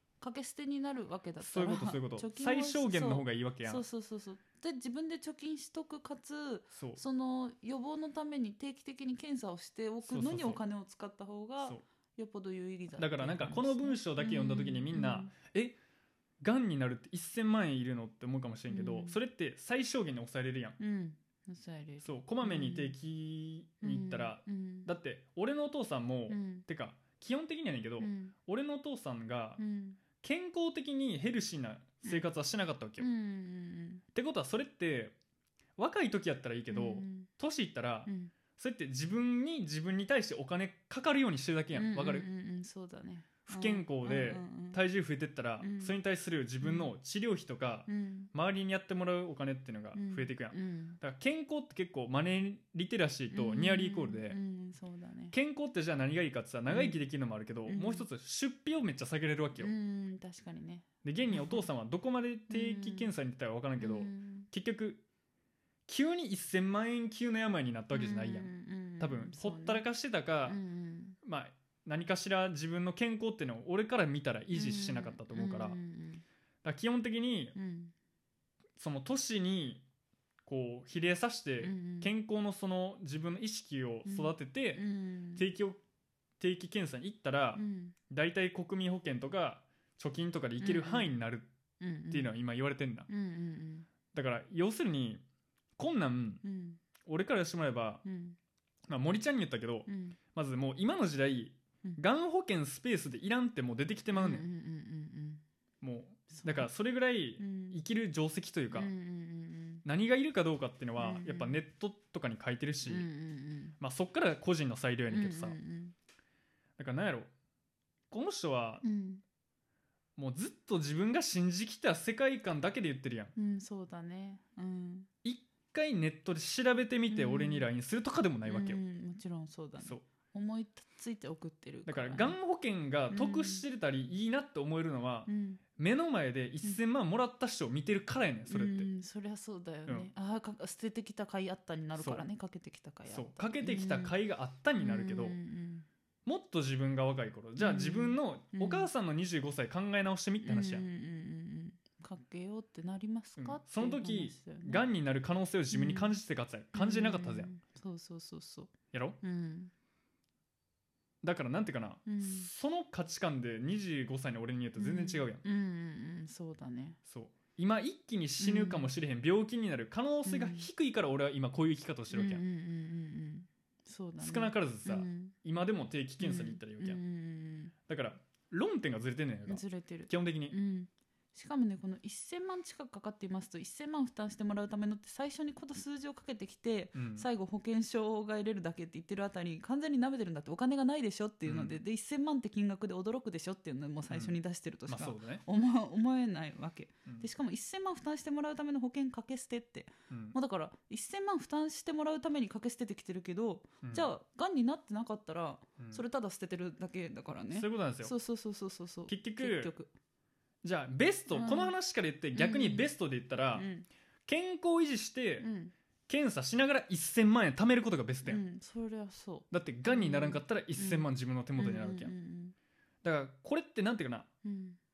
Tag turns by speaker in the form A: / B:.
A: 掛け捨てになるわけだか
B: そう
A: ら
B: いうことそういうこと
A: 貯金
B: 最
A: を
B: 小限の方がいいわけやん
A: そうそうそうそうで自分で貯金しとくかつ
B: そう
A: その予防のために定期的に検査をしておく
B: そう
A: の
B: そう
A: に
B: そう
A: お金を使った方が
B: そう
A: よっぽど有意義だ
B: だからなんかこの文章だけ読んだ時にみんな
A: うん
B: えがんになるって1000万円いるのって思うかもしれんけど、
A: うん
B: それって最小限に抑えれるやん、
A: うんそうやる
B: そうこまめに定期に行ったら、
A: うん
B: だって俺のお父さんも、
A: うん
B: てか基本的にはねんけど、
A: うん
B: 俺のお父さんが
A: うん
B: 健康的にヘルシーな生活はしてなかったわけ
A: う
B: よ、
A: ん
B: っ
A: うん
B: てことはそれって若い時やったらいいけど、
A: うん
B: 年いったら、
A: うん
B: それって自分に自分に対してお金かかるようにしてるだけや
A: うん
B: わかる、
A: うんうんうんそうだね
B: 不健康で
A: うんうんうん
B: 体重増えてったら、
A: うん
B: それに対する自分の治療費とか、
A: うん
B: 周りにやってもらうお金っていうのが
A: うん
B: 増えていくやん、
A: う
B: だ
A: ん
B: から健康って結構マネーリテラシーとニアリーイコールで、
A: うんうんそうだね
B: 健康ってじゃあ何がいいかってさ長生きできるのもあるけど、
A: うん
B: もう一つ出費をめっちゃ下げれるわけよ、
A: うん確かにね
B: で現にお父さんはどこまで定期検査に行ったか分からんけど、
A: うん
B: 結局急に1,000万円級の病になったわけじゃないやん、
A: ん
B: 多分ほったらかしてたか、まあ、何かしら自分の健康っていうのを俺から見たら維持してなかったと思うから,、
A: ん
B: だ
A: ん
B: か
A: ん
B: ら基本的に
A: うん
B: その都市にこう比例させて
A: うんうん
B: 健康のその自分の意識を育てて
A: うん
B: 定期を定期検査に行ったら
A: うん
B: 大体国民保険とか貯金とかで行ける範囲になる
A: うん
B: っていうのは今言われてんだ
A: うんうん
B: だから要するにこんなん
A: うんうん
B: 俺からしてもらえば、
A: うん
B: まあ、森ちゃんに言ったけど
A: うん
B: まずもう今の時代
A: うん
B: がん保険スペースでいらんってもう出てきてまうね
A: うんんうんうん
B: も
A: そう
B: うだからそれぐらい
A: うん
B: 生きる定石というか
A: うんうん
B: 何がいるかどうかっていうのは
A: うん
B: やっぱネットとかに書いてる
A: う
B: し
A: んうんうん
B: まあそっから個人の裁量やねんけどさ
A: うんうん
B: だからなんやろこの人は
A: うん
B: もうずっと自分が信じきた世界観だけで言ってるやん
A: うんそうだねうん
B: 一回ネットで調べてみて
A: うん
B: 俺に LINE するとかでもないわけよ
A: うんうんもちろんそうだね
B: そう
A: 思いついて送ってる
B: だから
A: ね
B: がん保険が得してたりいいなって思えるのは
A: うん
B: 目の前で1000万もらった人を見てるからやねんそれっ
A: う
B: て
A: んそりゃそうだよね、ああか捨ててきた甲斐あったになるからねかけてきた甲斐あった
B: そうかけてきた甲斐があったになるけど
A: うんうん
B: もっと自分が若い頃じゃあ
A: うん
B: 自分のお母さんの25歳考え直してみっ
A: うん
B: て話や
A: うん
B: ん
A: うんうんうんかけようってなりますか、
B: うん
A: っていう
B: その時
A: 話だよね
B: がんになる可能性を自分に感じてたかつ感じてなかったはずやん
A: うんそうそうそうそう
B: やろ
A: うん
B: だからなんていうかな、
A: うん
B: その価値観で25歳の俺に言うと全然違うやん、
A: うんうんうんそうだね
B: そう今一気に死ぬかもしれへん、病気になる可能性が低いから俺は今こういう生き方をしてるわけやん、
A: うんうんうんうんうんそうだね
B: 少なからず
A: う
B: さ、
A: ん
B: 今でも定期検査に行ったらいいわけやん、
A: うんうん
B: だから論点がずれてんねん
A: うん
B: か
A: ずれてる
B: 基本的に、
A: うん、しかもねこの1000万近くかかっていますと1000万負担してもらうためのって最初にこの数字をかけてきて、
B: うん
A: 最後保険証が入れるだけって言ってるあたり完全に舐めてるんだってお金がないでしょっていうので,、
B: う
A: で1000万って金額で驚くでしょっていうのも最初に出してるとし
B: まあ
A: か
B: そうだね、
A: 思わ思えないわけ
B: うん
A: でしかも1000万負担してもらうための保険掛け捨てって
B: うん
A: もうだから1000万負担してもらうために掛け捨ててきてるけど、
B: うん
A: じゃあがんになってなかったら
B: うん
A: それただ捨ててるだけだからね
B: そういうことなんですよ
A: そうそうそうそうそうそう
B: 結局
A: 結局
B: じゃあベスト、
A: うん
B: この話から言って逆にベストで言った
A: う
B: ら、
A: ん
B: 健康維持して
A: うん
B: 検査しながら1000万円貯めることがベスト
A: う
B: やん、
A: んそれはそ
B: だってがんにならんかったら1000万自分の手
A: う
B: 元になるわけやん、
A: うんうん
B: だからこれってなんていうかな
A: うんうん